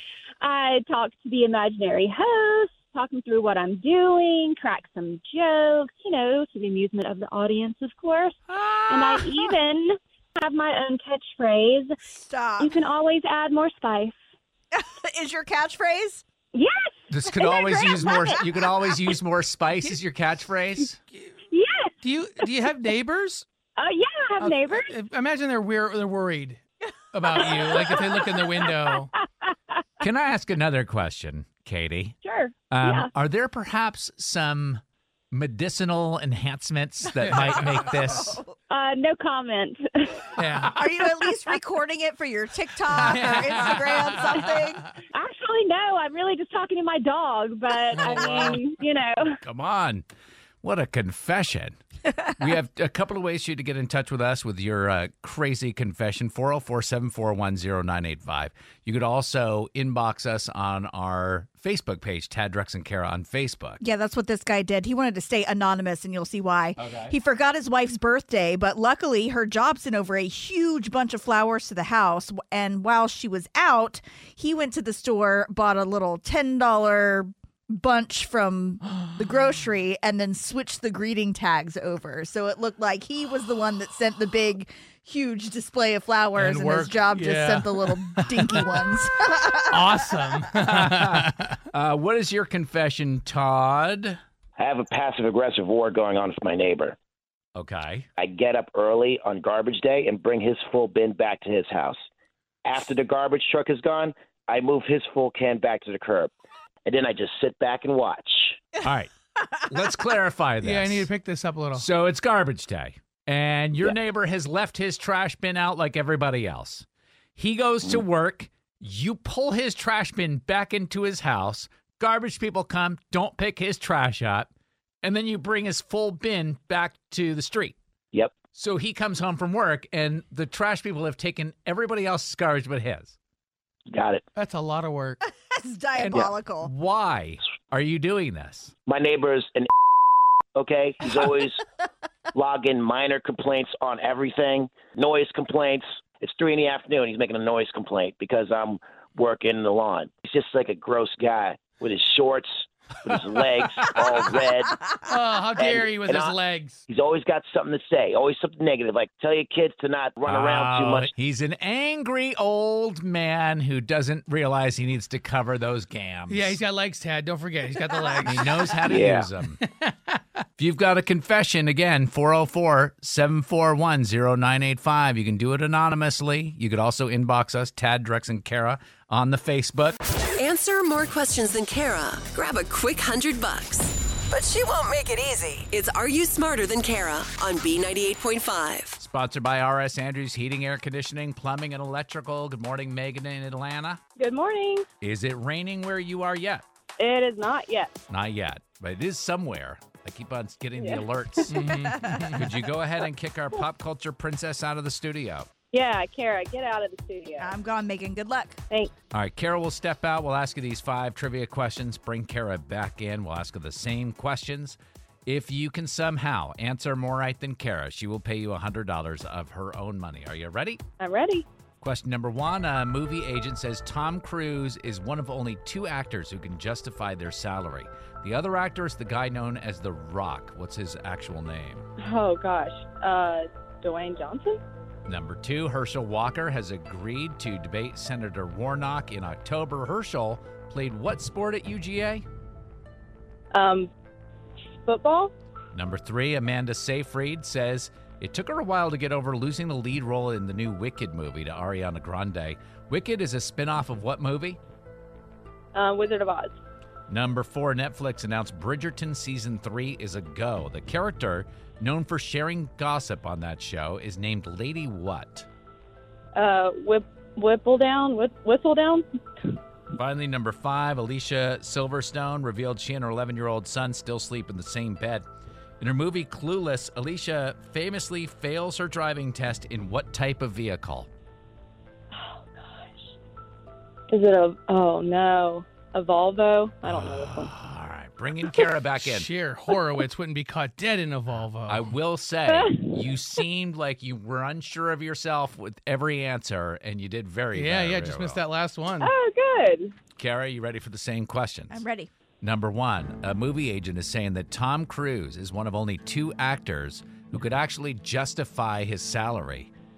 I talk to the imaginary host, talk them through what I'm doing, crack some jokes, you know, to the amusement of the audience, of course. And I even have my own catchphrase Stop. you can always add more spice. is your catchphrase? Yes, This could always use more you could always use more spice is your catchphrase. yes. do you do you have neighbors? Oh, yeah, I have neighbors. Uh, Imagine they're weir- they're worried about you. Like if they look in the window. Can I ask another question, Katie? Sure. Um, Yeah. Are there perhaps some medicinal enhancements that might make this? Uh, no comment. Yeah. Are you at least recording it for your TikTok or Instagram something? Actually, no. I'm really just talking to my dog, but I mean, you know. Come on. What a confession. we have a couple of ways for you to get in touch with us with your uh, crazy confession 404 741 0985. You could also inbox us on our Facebook page, Tad Drex and Kara on Facebook. Yeah, that's what this guy did. He wanted to stay anonymous, and you'll see why. He forgot his wife's birthday, but luckily her job sent over a huge bunch of flowers to the house. And while she was out, he went to the store, bought a little $10 bunch from the grocery, and then switched the greeting tags over. So it looked like he was the one that sent the big, huge display of flowers, And and, his worked- job just yeah. sent the little dinky ones. Awesome. Uh, what is your confession, Todd? I have a passive aggressive war going on with my neighbor. Okay. I get up early on garbage day and bring his full bin back to his house. After the garbage truck is gone, I move his full can back to the curb. And then I just sit back and watch. All right. Let's clarify this. Yeah, I need to pick this up a little. So it's garbage day, and your Yeah. neighbor has left his trash bin out like everybody else. He goes to work, you pull his trash bin back into his house, garbage people come, don't pick his trash up, and then you bring his full bin back to the street. Yep. So he comes home from work, and the trash people have taken everybody else's garbage but his. Got it. That's a lot of work. That's diabolical. Why are you doing this? My neighbor's an okay. He's always logging minor complaints on everything, noise complaints. It's three in the afternoon. He's making a noise complaint because I'm working the lawn. He's just like a gross guy with his shorts, with his legs all red. Oh, how dare you with and his I- legs? He's always got something to say, always something negative. Like tell your kids to not run around too Oh, much. He's an angry old man who doesn't realize he needs to cover those gams. Yeah, he's got legs, Tad. Don't forget, he's got the legs. He knows how to Yeah. use them. if you've got a confession, again, 404 741 0985. You can do it anonymously. You could also inbox us, Tad, Drex, and Kara, on the Facebook. Answer more questions than Kara. Grab a quick hundred bucks. But she won't make it easy. It's Are You Smarter Than Kara on B98.5. Sponsored by RS Andrews Heating, Air Conditioning, Plumbing, and Electrical. Good morning, Megan in Atlanta. Good morning. Is it raining where you are yet? It is not yet. Not yet, but it is somewhere. I keep on getting Yeah. the alerts. Mm. Could you go ahead and kick our pop culture princess out of the studio? Yeah, Kara, get out of the studio. I'm gone, Megan. Good luck. Thanks. All right, Kara will step out. We'll ask you these five trivia questions. Bring Kara back in. We'll ask her the same questions. If you can somehow answer more right than Kara, she will pay you $100 of her own money. Are you ready? I'm ready. Question number one A movie agent says Tom Cruise is one of only two actors who can justify their salary. The other actor is the guy known as The Rock. What's his actual name? Oh gosh, uh, Dwayne Johnson. Number two, Herschel Walker has agreed to debate Senator Warnock in October. Herschel played what sport at UGA? Um, football. Number three, Amanda Seyfried says it took her a while to get over losing the lead role in the new Wicked movie to Ariana Grande. Wicked is a spinoff of what movie? Uh, Wizard of Oz. Number four, Netflix announced Bridgerton season three is a go. The character, known for sharing gossip on that show, is named Lady What? Uh, whip, whipple down, whip, whistle down. Finally, number five, Alicia Silverstone revealed she and her 11 year old son still sleep in the same bed. In her movie Clueless, Alicia famously fails her driving test in what type of vehicle? Is it a? Oh no, a Volvo. I don't know this one. All right, bringing Kara back in. Sheer Horowitz wouldn't be caught dead in a Volvo. I will say, you seemed like you were unsure of yourself with every answer, and you did very, yeah, very, yeah, just very missed that last one. Oh, good. well. Kara, you ready for the same question? I'm ready. Number one, a movie agent is saying that Tom Cruise is one of only two actors who could actually justify his salary.